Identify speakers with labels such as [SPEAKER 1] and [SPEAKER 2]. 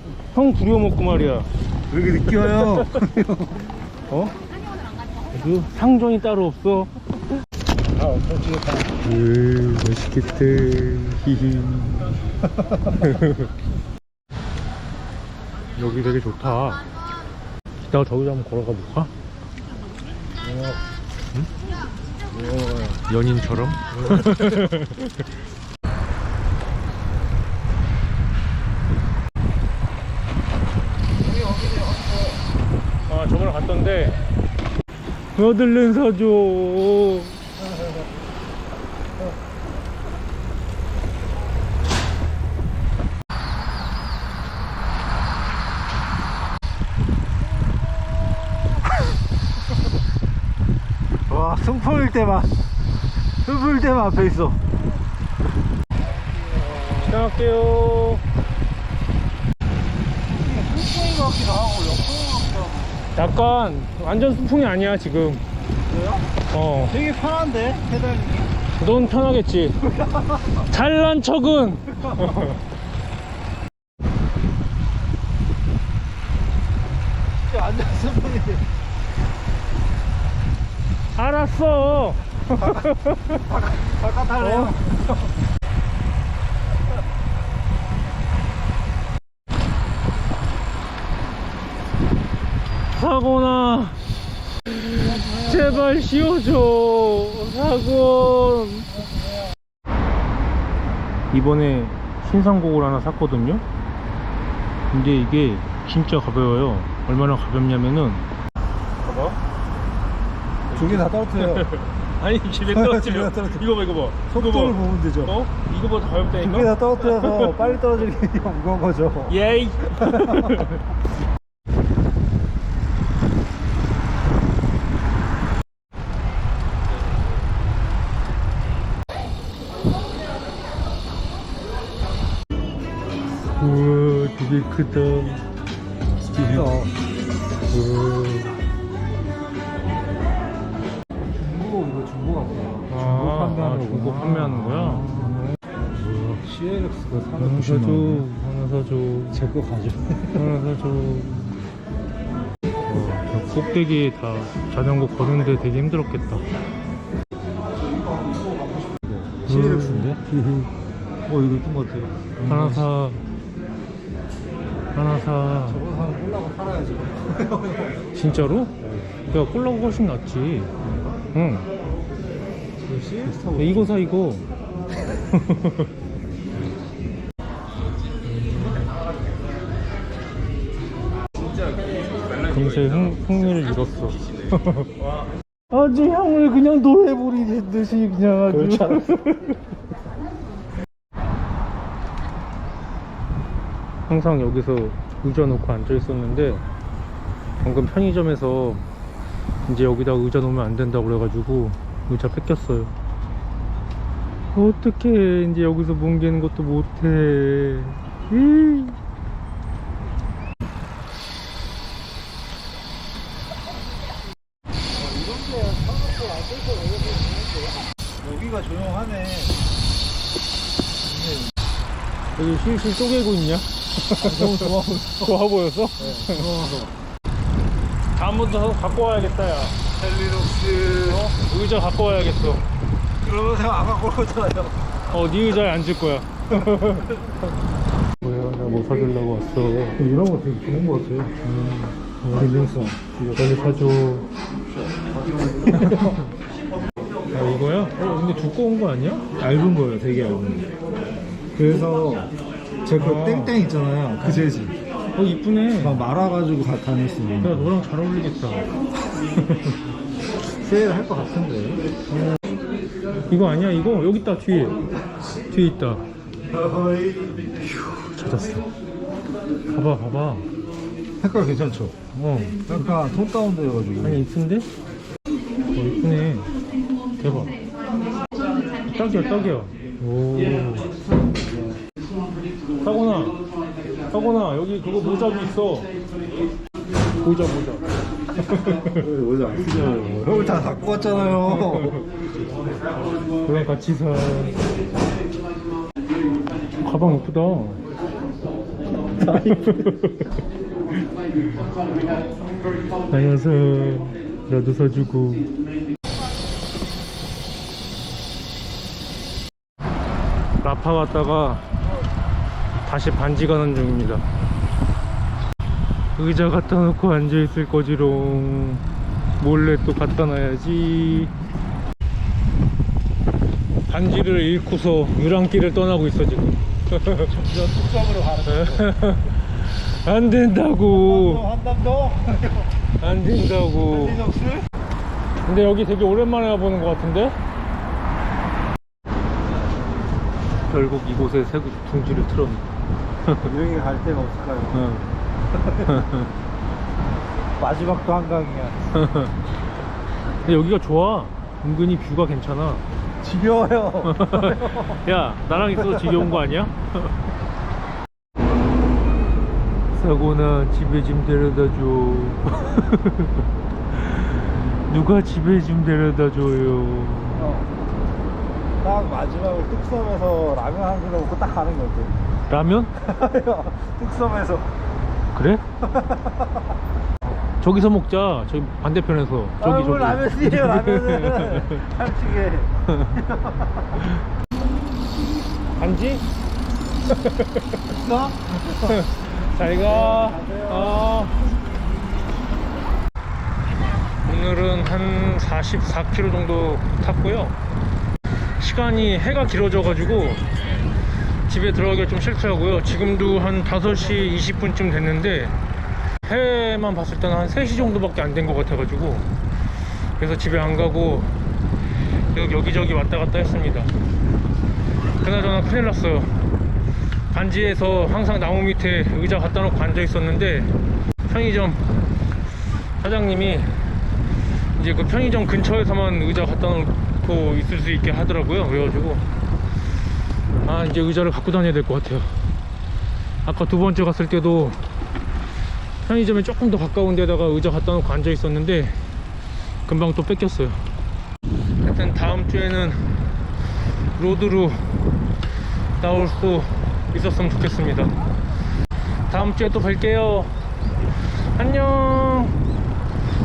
[SPEAKER 1] 형 부려먹고 말이야.
[SPEAKER 2] 왜 이렇게 느껴요?
[SPEAKER 1] 어? 그 상종이 따로 없어.
[SPEAKER 2] 아 엄청 찌겠다
[SPEAKER 1] 으, 맛있겠다. 히히. 여기 되게 좋다. 이따가 저기서 한번 걸어가 볼까? 연인처럼? 아, 저번에 갔던데. 어들른 사줘.
[SPEAKER 2] 와 승풍일 때만 승풍일 때만 앞에 있어
[SPEAKER 1] 시작할게요.
[SPEAKER 2] 승풍인 것 같기도 하고 하고
[SPEAKER 1] 약간 완전 순풍이 아니야 지금.
[SPEAKER 2] 그래요?
[SPEAKER 1] 어,
[SPEAKER 2] 되게 편한데 페달링이
[SPEAKER 1] 넌 편하겠지. 잘난 척은.
[SPEAKER 2] 승풍인데
[SPEAKER 1] 알았어.
[SPEAKER 2] 바깥 할래요?
[SPEAKER 1] 사고나. 제발 씌워줘. 사고. 이번에 신상곡을 하나 샀거든요. 근데 이게 진짜 가벼워요. 얼마나 가볍냐면은. 봐봐.
[SPEAKER 2] 두개다 떨어뜨려요
[SPEAKER 1] 아니 집에 떨어뜨려. 이거 봐 이거 봐.
[SPEAKER 2] 속도를 보면 되죠
[SPEAKER 1] 어? 이거보다
[SPEAKER 2] 두개
[SPEAKER 1] 가볍다니까?
[SPEAKER 2] 다 떨어뜨려서 빨리 떨어지게 무거운 거죠
[SPEAKER 1] 예이. 되게 크다. 우와.
[SPEAKER 2] 중고 이거 중고 같아요
[SPEAKER 1] 아, 아, 중고 판매하는 거야?
[SPEAKER 2] CLX가
[SPEAKER 1] 하나 사줘, 하나 사줘,
[SPEAKER 2] 제 거 가져
[SPEAKER 1] 하나 사줘. 와, 저 꼭대기에 다 자전거 거는데 되게 힘들었겠다.
[SPEAKER 2] CLX인데? 어 이거 예쁜 거 같아요
[SPEAKER 1] 하나 사, 하나 사.
[SPEAKER 2] 저거 사면 꼴라고 팔아야죠
[SPEAKER 1] 진짜로? 야, 콜라가 훨씬 낫지. 응.
[SPEAKER 2] 타고
[SPEAKER 1] 야, 이거 사, 이거. 금세 흥, 흥미를 잃었어. 아주 형을 그냥 노래부리 듯이 그냥 아주.
[SPEAKER 2] 그렇지 않았어.
[SPEAKER 1] 항상 여기서 의자 놓고 앉아 있었는데 방금 편의점에서 이제 여기다 의자 놓으면 안 된다고 그래가지고 의자 뺏겼어요. 어떻게 이제 여기서 뭉개는 것도 못해. 이.
[SPEAKER 2] 여기가 조용하네
[SPEAKER 1] 여기 실실 쪼개고 있냐?
[SPEAKER 2] 너무 좋아 보여
[SPEAKER 1] 좋아 보여서?
[SPEAKER 2] 좋아서
[SPEAKER 1] 다음부터 갖고 와야겠다 야.
[SPEAKER 2] 헬리녹스
[SPEAKER 1] 어? 의자 갖고 와야겠어.
[SPEAKER 2] 그러면서 안 갖고 오잖아요
[SPEAKER 1] 어, 네 의자에 앉을 거야. 뭐야, 나 뭐 사주려고 왔어.
[SPEAKER 2] 이런 거 되게 좋은 거 같아요
[SPEAKER 1] 음,
[SPEAKER 2] 릴링성
[SPEAKER 1] 빨리 사줘. 아, 이거야? 어, 근데 두꺼운 거 아니야?
[SPEAKER 2] 얇은 거예요 되게 얇은 거 그래서 제그
[SPEAKER 1] 아.
[SPEAKER 2] 땡땡 있잖아요 그 재질
[SPEAKER 1] 어, 이쁘네.
[SPEAKER 2] 막 말아가지고 가- 수
[SPEAKER 1] 야, 너랑 잘 어울리겠다.
[SPEAKER 2] 세일 할 것 같은데
[SPEAKER 1] 이거 아니야, 이거? 여기 있다, 뒤에. 뒤에 있다. 찾았어. 봐봐, 봐봐.
[SPEAKER 2] 색깔 괜찮죠?
[SPEAKER 1] 어.
[SPEAKER 2] 약간 톤 다운돼 가지고
[SPEAKER 1] 아니, 이쁜데? 어, 이쁘네. 대박. 딱이야, 딱이야. 오. 사고나, 여기 그거 모자도 있어. 모자, 모자.
[SPEAKER 2] 모자 안 쓰잖아요 형을 다 갖고 왔잖아요
[SPEAKER 1] 그냥 같이 사. 가방 이쁘다. 안녕하세요. 나도 사주고 라파 갔다가 다시 반지 가는 중입니다. 의자 갖다 놓고 앉아있을 거지롱. 몰래 또 갖다 놔야지. 반지를 잃고서 유랑길을 떠나고 있어 지금.
[SPEAKER 2] 저 뚝섬으로 가는
[SPEAKER 1] 안 된다고.
[SPEAKER 2] 한담도
[SPEAKER 1] 안 된다고. 근데 여기 되게 오랜만에 와보는 것 같은데? 결국 이곳에 새 둥지를 틀었네
[SPEAKER 2] 여행 갈 데가 없을까요?
[SPEAKER 1] 응.
[SPEAKER 2] 마지막도 한강이야
[SPEAKER 1] 근데 여기가 좋아 은근히 뷰가 괜찮아
[SPEAKER 2] 지겨워요
[SPEAKER 1] 야 나랑 있어도 지겨운 거 아니야? 사고나 집에 좀 데려다 줘 누가 집에 좀 데려다 줘요
[SPEAKER 2] 어. 딱 마지막으로 뚝섬에서 라면 한 그릇 먹고 딱 가는 거
[SPEAKER 1] 라면?
[SPEAKER 2] 어때? 뚝섬에서
[SPEAKER 1] 그래? 저기서 먹자 저기 반대편에서 저기
[SPEAKER 2] 아,
[SPEAKER 1] 저기
[SPEAKER 2] 뭘 라면이에요 라면은 솔직히
[SPEAKER 1] 반지?
[SPEAKER 2] 어?
[SPEAKER 1] 잘가
[SPEAKER 2] 가세요.
[SPEAKER 1] 어. 오늘은 한 44km 정도 탔고요 시간이 해가 길어져 가지고 집에 들어가기가 좀 싫더라고요. 지금도 한 5시 20분쯤 됐는데 해만 봤을 때는 한 3시 정도밖에 안 된 것 같아 가지고 그래서 집에 안 가고 여기저기 왔다 갔다 했습니다. 그나저나 큰일 났어요. 반지에서 항상 나무 밑에 의자 갖다 놓고 앉아 있었는데 편의점 사장님이 이제 그 편의점 근처에서만 의자 갖다 놓고 있을 수 있게 하더라고요. 그래가지고 아 이제 의자를 갖고 다녀야 될 것 같아요. 아까 두 번째 갔을 때도 편의점에 조금 더 가까운 데다가 의자 갖다 놓고 앉아 있었는데 금방 또 뺏겼어요. 하여튼 다음 주에는 로드로 나올 수 있었으면 좋겠습니다. 다음 주에 또 뵐게요. 안녕.